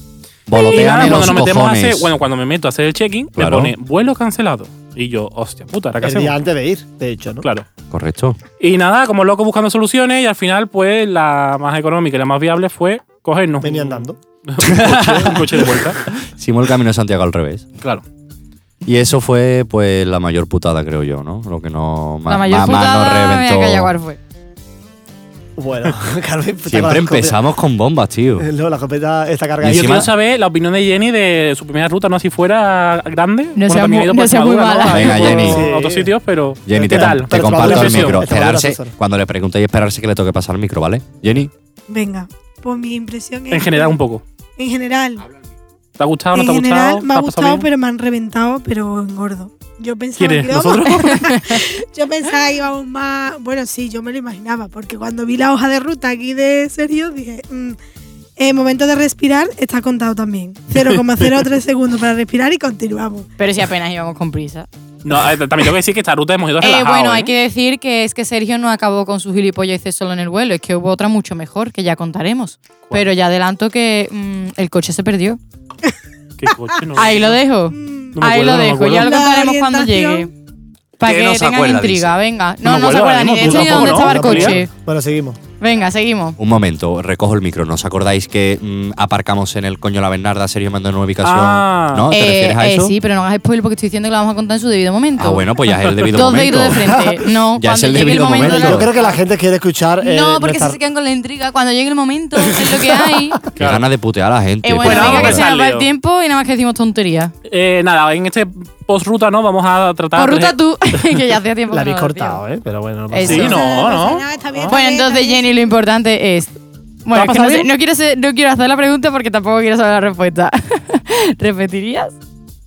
Y nada, Boloteame cuando los nos metemos a hacer, cojones. bueno, cuando me meto a hacer el check-in, Claro. me pone vuelo cancelado. Y yo, hostia, puta, ¿ahora qué El día hacemos? antes de ir, de hecho, ¿no? Claro. Correcto. Y nada, como loco buscando soluciones y al final, pues, la más económica y la más viable fue cogernos. Venía un- andando. un, coche, un coche de vuelta. Hicimos el camino de Santiago al revés. Claro. Y eso fue pues la mayor putada, creo yo, ¿no? Lo que no ma- la mayor mamá nos putada de reventó. aquella guar fue. Bueno, Carmen, te con Siempre la escopeta. empezamos con bombas, tío. No, la escopeta está Y cargada. Yo encima- quiero saber la opinión de Jenny de su primera ruta, no si fuera grande. No sea también muy- ha ido no por sea muy Extremadura, mala. Ha ido Venga, por Jenny. Otros Sí. sitios, pero. Jenny, te, ¿Qué tal? te Pero comparto el probablemente micro. sí, Esperarse, probablemente. cuando le preguntéis, esperarse que le toque pasar el micro, ¿vale? Jenny, Venga, pues mi impresión es. En general, un poco. En general. ¿Te ha gustado? ¿No en te ha general gustado? ¿Te has me ha pasado gustado, bien? pero me han reventado, pero engordo. Yo pensaba ¿Quién que es? íbamos- ¿Nosotros? yo pensaba que íbamos más. Bueno, sí, yo me lo imaginaba, porque cuando vi la hoja de ruta aquí de Sergio, dije. mm, el momento de respirar está contado también. 0,03 segundos para respirar y continuamos. Pero si apenas íbamos con prisa. No, eh, también tengo que decir que esta ruta hemos ido Eh, relajados. bueno, ¿eh? hay que decir que es que Sergio no acabó con su gilipolleces solo en el vuelo. Es que hubo otra mucho mejor que ya contaremos. Pero ya adelanto que mm, el coche se perdió. Qué coche, no. Ahí lo dejo. Mm, No me Ahí acuerdo, lo no me dejo. acuerdo. Ya lo La contaremos cuando llegue. orientación. Para Que que no se tengan acuerda, intriga, venga. No me No, no se acuerdo acuerda ni ahora mismo, de hecho tú ni de dónde tampoco, estaba el ¿no? coche. Bueno, seguimos. Venga, seguimos. Un momento, recojo el micro. ¿No os acordáis que mm, aparcamos en el coño La Bernarda? Sergio mandó una ubicación. Ah. ¿No? ¿Te Eh, refieres a eh, eso? sí, pero no hagas spoiler porque estoy diciendo que la vamos a contar en su debido momento. Ah, bueno, pues ya es el debido Dos momento. deditos de frente. No, Ya es cuando el llegue debido momento. de la- momento. Yo creo que la gente quiere escuchar. eh, No, porque nuestra- se quedan con la intriga. Cuando llegue el momento, es lo que hay. Qué ganas de putear a la gente. Eh, bueno, por vamos venga, a que favor. se nos va empezar, el Leo. tiempo y nada más que decimos tonterías. Eh, nada, en este post-ruta, ¿no? Vamos a tratar. Por ruta tú, que ya hacía tiempo. La que habéis no lo hacía. cortado, ¿eh? Pero bueno, no pasa Eso. Sí, nada. no, no. Nada, está bien, está Bueno, bien, entonces, está bien. Jenny, lo importante es. ¿Te ha Bueno, es que no, pasado sé- bien? no quiero ser- no quiero hacer la pregunta porque tampoco quiero saber la respuesta. ¿Repetirías?